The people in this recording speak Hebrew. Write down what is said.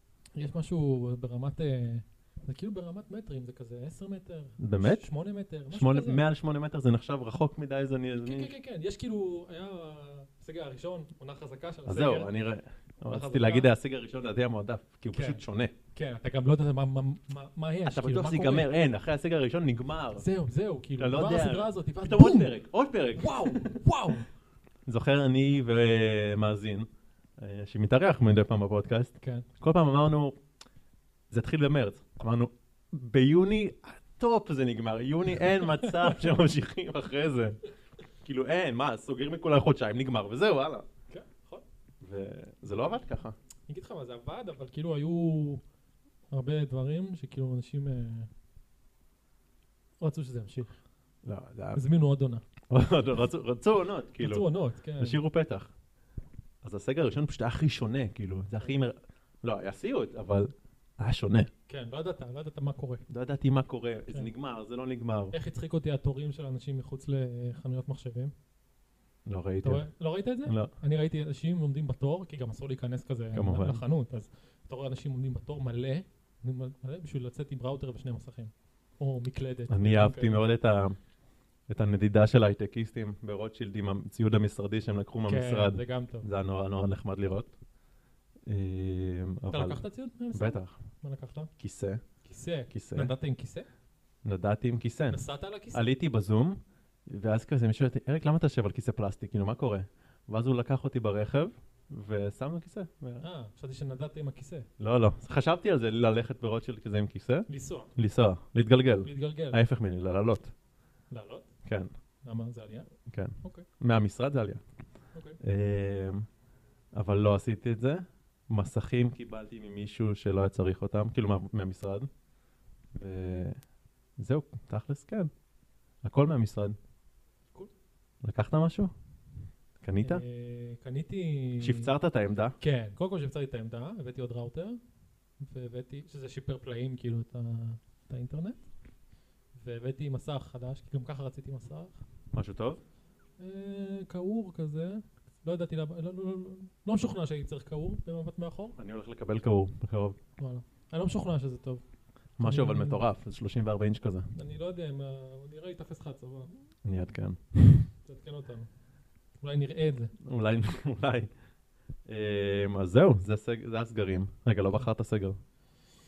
יש משהו ברמת, אה, זה כאילו ברמת מטרים, זה כזה 10 מטר. באמת? 8 מטר, משהו שמונה- כזה. מעל שמונה מטר זה נחשב רחוק מדי, זה אני... כן, אני- כן, כן, כן, יש כאילו, היה הסגר הראשון, עונה חזקה של הסגר. אז זהו, אני ר- רציתי להגיד ההשיג הראשון לדעתי המועדף, כי הוא נכון, כן. פשוט שונה. כן, אתה גם לא יודע מה- מה- מה- מה יש, אתה כאילו, בטוח מה שזה קורה. ייגמר, אין, אחרי ההשיג הראשון נגמר. זהו, זהו, כאילו, אתה לא כבר יודע. הסדרה הזאת, ואז פתאום עוד בום! פרק, עוד פרק. וואו, וואו. זוכר אני ומאזין, אה, שמתארח מדי פעם בפודקאסט, כן, כל פעם אמרנו, זה התחיל במרץ, אמרנו, ביוני הטופ זה נגמר, יוני אין מצב שממשיכים אחרי זה. כאילו אין, מה, סוגרים לכולם חודשיים, נגמר, וזהו, הלאה. כן, נכון. וזה לא עבד ככה. אני אגיד לך מה זה עבד, אבל כאילו היו הרבה דברים שכאילו אנשים אה, רצו שזה ימשיך. לא, זה היה... הזמינו עוד עונה. רצו- רצו עונות, כאילו. רצו עונות, כן. השאירו פתח. אז הסגר הראשון פשוט היה הכי שונה, כאילו, זה הכי... מר- לא, היה סיוט, אבל היה שונה. כן, לא ידעת, לא ידעת מה קורה. לא ידעתי מה קורה, זה כן. נגמר, זה לא נגמר. איך הצחיק אותי התורים של אנשים מחוץ לחנויות מחשבים. לא ראיתי. אתה רואה? לא ראית את זה? לא. אני ראיתי אנשים עומדים בתור, כי גם אסור להיכנס כזה כמובן. לחנות, אז אתה רואה אנשים עומדים בתור מלא, מלא בשביל לצאת עם ראוטר ושני מסכים. או מקלדת. אני אהבתי כן. מאוד את ה... את הנדידה של הייטקיסטים ברוטשילד עם הציוד המשרדי שהם לקחו מהמשרד. כן, זה גם טוב. זה היה נורא נורא נחמד לראות. אה, אתה אבל... לקחת ציוד? מהמשרד? בטח. מה לקחת? כיסא, כיסא. כיסא. כן. נדעת עם כיסא? נדעתי עם כיסא. נסעת על הכיסא? עליתי בזום, ואז כזה מישהו אמרתי, אריק, למה אתה יושב על כיסא פלסטיק? כאילו, מה קורה? ואז הוא לקח אותי ברכב, ושמנו כיסא. ו- אה, חשבתי שנדעת עם הכיסא. לא, לא. חשבתי על זה, ללכת ברוטשילד כזה עם כיסא, לנסוע, לנסוע, להתגלגל. להתגלגל. ההפך ממני, לעלות. לעלות? כן, למה? זה עלייה? כן. אוקיי. מהמשרד זה עלייה. אוקיי. אמ, אבל לא עשיתי את זה. מסכים קיבלתי ממישהו שלא היה צריך אותם, כאילו מה- מהמשרד. וזהו, תכלס כן. הכל מהמשרד. קול. לקחת משהו? קנית? אה, קניתי... שפצרת את העמדה? כן, קודם כל שפצרתי את העמדה, הבאתי עוד ראוטר, והבאתי, שזה שיפר פלאים כאילו את, ה, את האינטרנט, והבאתי מסך חדש, כי גם ככה רציתי מסך, משהו טוב? אה, כעור כזה, לא ידעתי למה, לא, לא, לא, לא, לא משוכנע שהייתי צריך כעור במבט מאחור, אני הולך לקבל קרוב, בקרוב. וואלה, אני לא משוכנע שזה טוב, משהו אני- אבל מטורף, זה 34 אינץ' כזה. אני לא יודע אם, ה- נראה יתפס לך הצבא, אני אעדכן. תעדכן אותנו, אולי נראה את זה, אולי, אולי. אמ, אז זהו, זה הסג- זה הסגרים. רגע, לא בחרת סגר.